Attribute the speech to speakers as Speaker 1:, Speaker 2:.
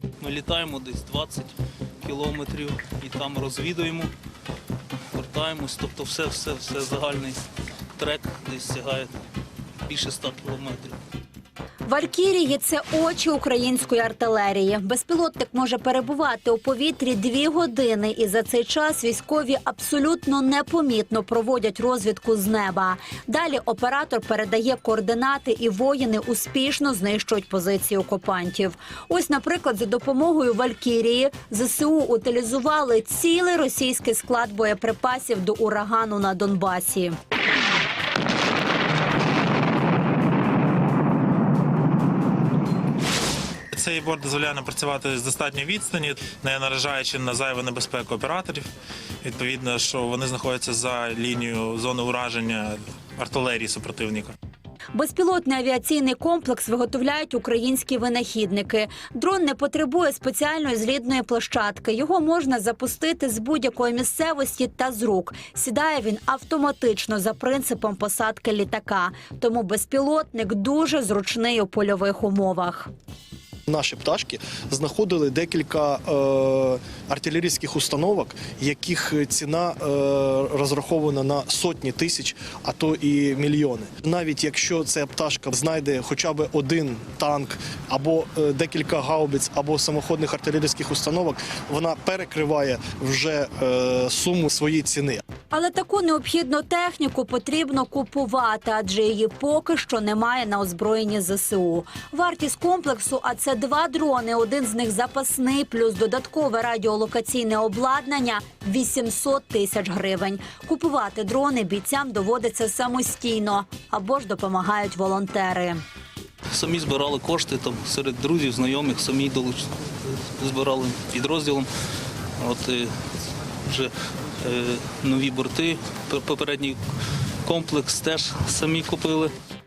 Speaker 1: Ми літаємо десь 20 кілометрів і там розвідуємо, вертаємось. Тобто все, все, все загальний трек десь сягає більше 100 кілометрів.
Speaker 2: Валькірії це очі української артилерії. Безпілотник може перебувати у повітрі дві години, і за цей час військові абсолютно непомітно проводять розвідку з неба. Далі оператор передає координати, і воїни успішно знищують позиції окупантів. Ось, наприклад, за допомогою Валькірії ЗСУ утилізували цілий російський склад боєприпасів до урагану на Донбасі.
Speaker 3: Цей борт дозволяє нам працювати з достатньої відстані, не наражаючи на зайву небезпеку операторів. Відповідно, що вони знаходяться за лінією зони ураження артилерії супротивника.
Speaker 2: Безпілотний авіаційний комплекс виготовляють українські винахідники. Дрон не потребує спеціальної злітної площадки. Його можна запустити з будь-якої місцевості та з рук. Сідає він автоматично за принципом посадки літака. Тому безпілотник дуже зручний у польових умовах.
Speaker 4: Наші пташки знаходили декілька е, артилерійських установок, яких ціна е, розрахована на сотні тисяч, а то і мільйони. Навіть якщо ця пташка знайде хоча б один танк або е, декілька гаубиць, або самоходних артилерійських установок, вона перекриває вже е, суму своєї ціни.
Speaker 2: Але таку необхідну техніку потрібно купувати, адже її поки що немає на озброєнні ЗСУ. Вартість комплексу, а це два дрони, один з них запасний, плюс додаткове радіолокаційне обладнання 800 тисяч гривень. Купувати дрони бійцям доводиться самостійно або ж допомагають волонтери.
Speaker 1: Самі збирали кошти там серед друзів, знайомих, самі долуч... збирали підрозділом. От вже нові борти, попередній комплекс теж самі купили.